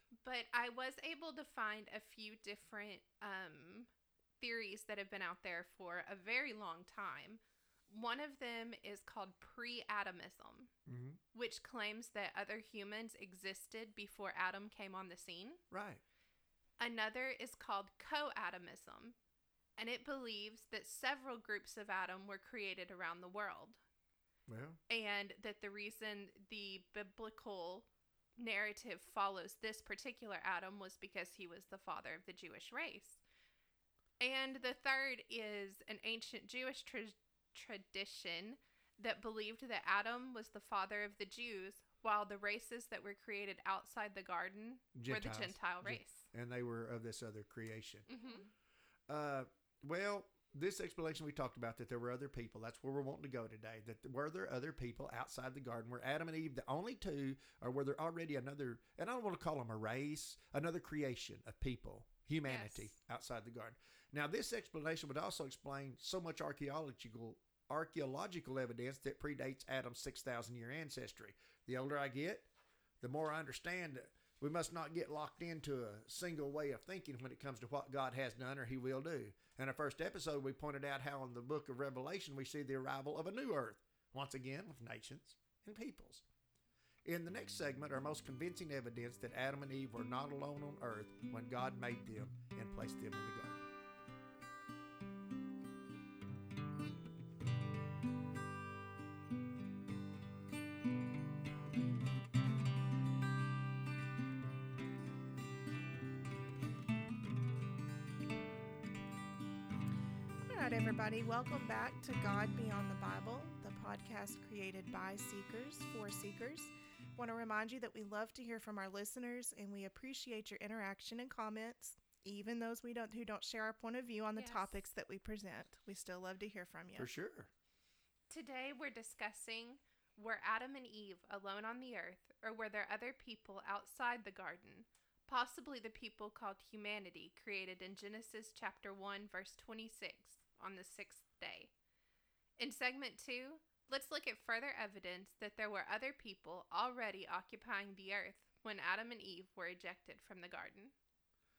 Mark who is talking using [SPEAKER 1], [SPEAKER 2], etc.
[SPEAKER 1] But I was able to find a few different um, theories that have been out there for a very long time. One of them is called pre Adamism,
[SPEAKER 2] hmm
[SPEAKER 1] which claims that other humans existed before Adam came on the scene.
[SPEAKER 2] Right.
[SPEAKER 1] Another is called co-Adamism, and it believes that several groups of Adam were created around the world,
[SPEAKER 2] Well,
[SPEAKER 1] and that the reason the biblical narrative follows this particular Adam was because he was the father of the Jewish race. And the third is an ancient Jewish tra- tradition that believed that Adam was the father of the Jews, while the races that were created outside the garden were the Gentile race.
[SPEAKER 2] and they were of this other creation.
[SPEAKER 1] hmm
[SPEAKER 2] Uh, well, this explanation we talked about that there were other people. That's where we're wanting to go today. That were there other people outside the garden? Were Adam and Eve the only two, or were there already another? And I don't want to call them a race, another creation of people, humanity
[SPEAKER 1] Yes.
[SPEAKER 2] outside the garden. Now, this explanation would also explain so much archaeological archaeological evidence that predates Adam's six thousand year ancestry. The older I get, the more I understand that we must not get locked into a single way of thinking when it comes to what God has done or He will do. In our first episode, we pointed out how in the book of Revelation we see the arrival of a new earth, once again with nations and peoples. In the next segment, our most convincing evidence that Adam and Eve were not alone on earth when God made them and placed them in the garden.
[SPEAKER 3] Everybody, welcome back to God Beyond the Bible, the podcast created by seekers for seekers. Want to remind you that we love to hear from our listeners and we appreciate your interaction and comments, even those we don't who don't share our point of view on the
[SPEAKER 1] Yes.
[SPEAKER 3] topics that we present. We still love to hear from you.
[SPEAKER 2] For sure.
[SPEAKER 1] Today we're discussing were Adam and Eve alone on the earth, or were there other people outside the garden, possibly the people called humanity created in Genesis chapter 1, verse 26, on the sixth day? In segment 2, Let's look at further evidence that there were other people already occupying the earth when Adam and Eve were ejected from the garden.